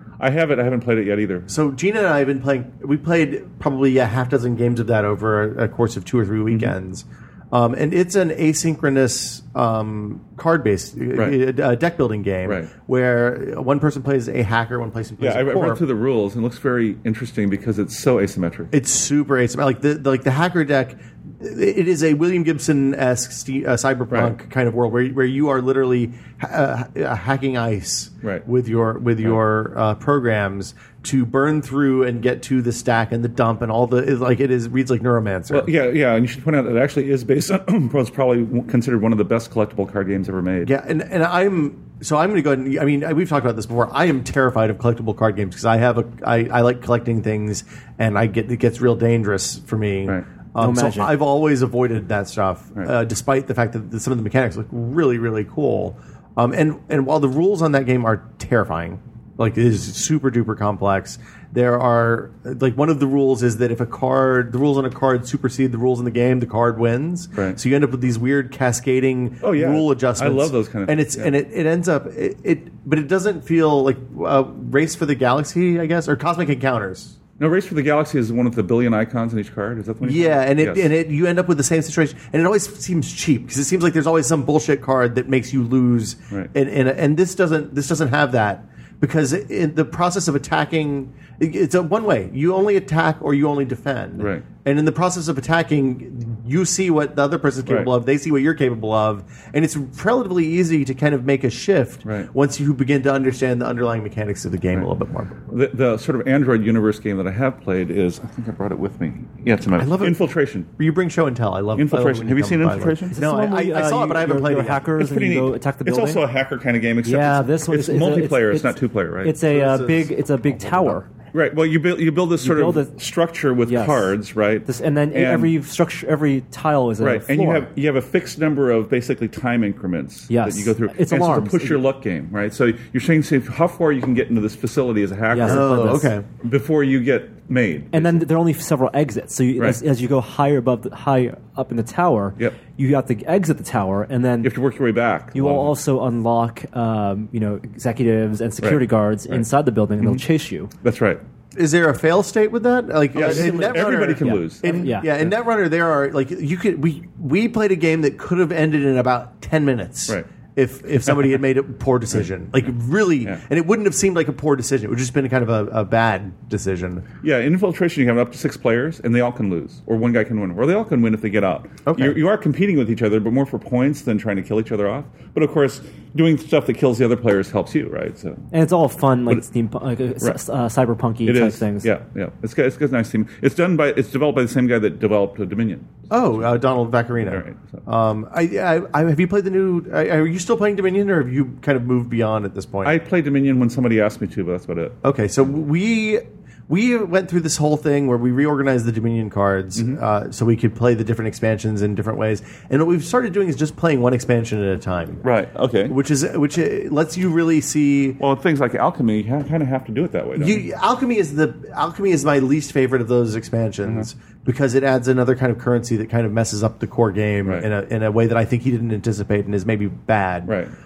I have it. I haven't played it yet either. so Gina and I have been playing. We played probably a half dozen games of that over a, a course of two or Mm-hmm. three weekends, um, and it's an asynchronous um, card-based uh, Right. uh, deck building game Right. where one person plays a hacker, one person plays Yeah, I, I a corp. read through the rules and it looks very interesting because it's so asymmetric. It's super asymmetric. Like the, the like the hacker deck, it is a William Gibson esque uh, cyberpunk Right. kind of world where where you are literally uh, uh, hacking ice Right. with your with your uh, programs to burn through and get to the stack and the dump and all the it- like it is reads like Neuromancer. Well, yeah, yeah, and you should point out that it actually is based on well, it's probably considered one of the best collectible card games ever made. Yeah, and, and I'm so I'm going to go ahead and I mean we've talked about this before. I am terrified of collectible card games because I have a I, I like collecting things and I get it gets real dangerous for me. Right. Um, No so magic. I've always avoided that stuff, uh, despite the fact that some of the mechanics look really really cool. Um, and and while the rules on that game are terrifying, like it is super duper complex. There are like one of the rules is that if a card, the rules on a card supersede the rules in the game, the card wins. Right. So you end up with these weird cascading Oh, yeah. rule I adjustments. love those kind of and things, it's yeah. and it, it ends up it, it but it doesn't feel like uh, race for the galaxy, I guess, or cosmic encounters. No, Race for the Galaxy is one of the billion icons in each card. Is that the one? you're Yeah, talking and it about? Yes. and it you end up with the same situation, and it always seems cheap because it seems like there's always some bullshit card that makes you lose, Right. and and and this doesn't this doesn't have that because it, it- the process of attacking it- it's a one way you only attack or you only defend, Right. And in the process of attacking, you see what the other person's capable Right. of, they see what you're capable of, and it's relatively easy to kind of make a shift Right. once you begin to understand the underlying mechanics of the game a little bit more. The, the sort of Android universe game that I have played is I think I brought it with me. Yeah, it's in my I love it. Infiltration. You bring show and tell. I love I love Infiltration. when Have you come seen by, like- Infiltration? Is Is this No, the I, one where, I, I uh, saw it, but I haven't you're- played you're it. Yet. hackers and you go attack the building. It's also a hacker kind of game, except yeah, it's, this one it's is multiplayer. It's, not two player, right? It's a uh, It's a- big. It's a big tower. right. Well, you build you build this sort build of a- structure with Yes. cards, right? This, and then every structure, every tile is a right, floor. and you have you have a fixed number of basically time increments Yes. that you go through. It's and alarms. It's a push your luck game, right? So you're saying see how far you can get into this facility as a hacker Yes, Oh, Purpose. okay. before you get made. and then there are only several exits. So you, Right. as, as you go higher above, the, higher up in the tower, Yep. you have to exit the tower, and then you have to work your way back. you will Well, also unlock, um, you know, executives and security Right. Mm-hmm. guards inside the building, and they'll chase you. That's right. Is there a fail state with that? Like Yes. in Netrunner- Everybody can lose. In, yeah. Yeah. in Netrunner, there are like you could we we played a game that could have ended in about ten minutes. Right. If if somebody had made a poor decision, like really, Yeah. and it wouldn't have seemed like a poor decision. It would have just been kind of a, a bad decision. Yeah, in infiltration, you have up to six players, and they all can lose, or one guy can win, or they all can win if they get out. Okay. You're, you are competing with each other, but more for points than trying to kill each other off. But of course, doing stuff that kills the other players helps you, right? So and it's all fun, like steampunk, like uh, s- uh, cyberpunky it type is. things. Yeah, yeah. It's got, it's got a nice theme. It's done by it's developed by the same guy that developed uh, Dominion. Oh, uh, Donald Vaccarino. All right, so- Um, I, I, I, have you played the new? I, are you still playing Dominion, or have you kind of moved beyond at this point? I played Dominion when somebody asked me to, but that's about it. Okay, so we we went through this whole thing where we reorganized the Dominion cards uh, so we could play the different expansions in different ways. And what we've started doing is just playing one expansion at a time, Right. Okay. Which is which uh, lets you really see. well, things like alchemy, you kind of have to do it that way. Don't you? You, alchemy is the alchemy is my least favorite of those expansions Mm-hmm. because it adds another kind of currency that kind of messes up the core game Right. in a in a way that I think he didn't anticipate and is maybe bad. Right.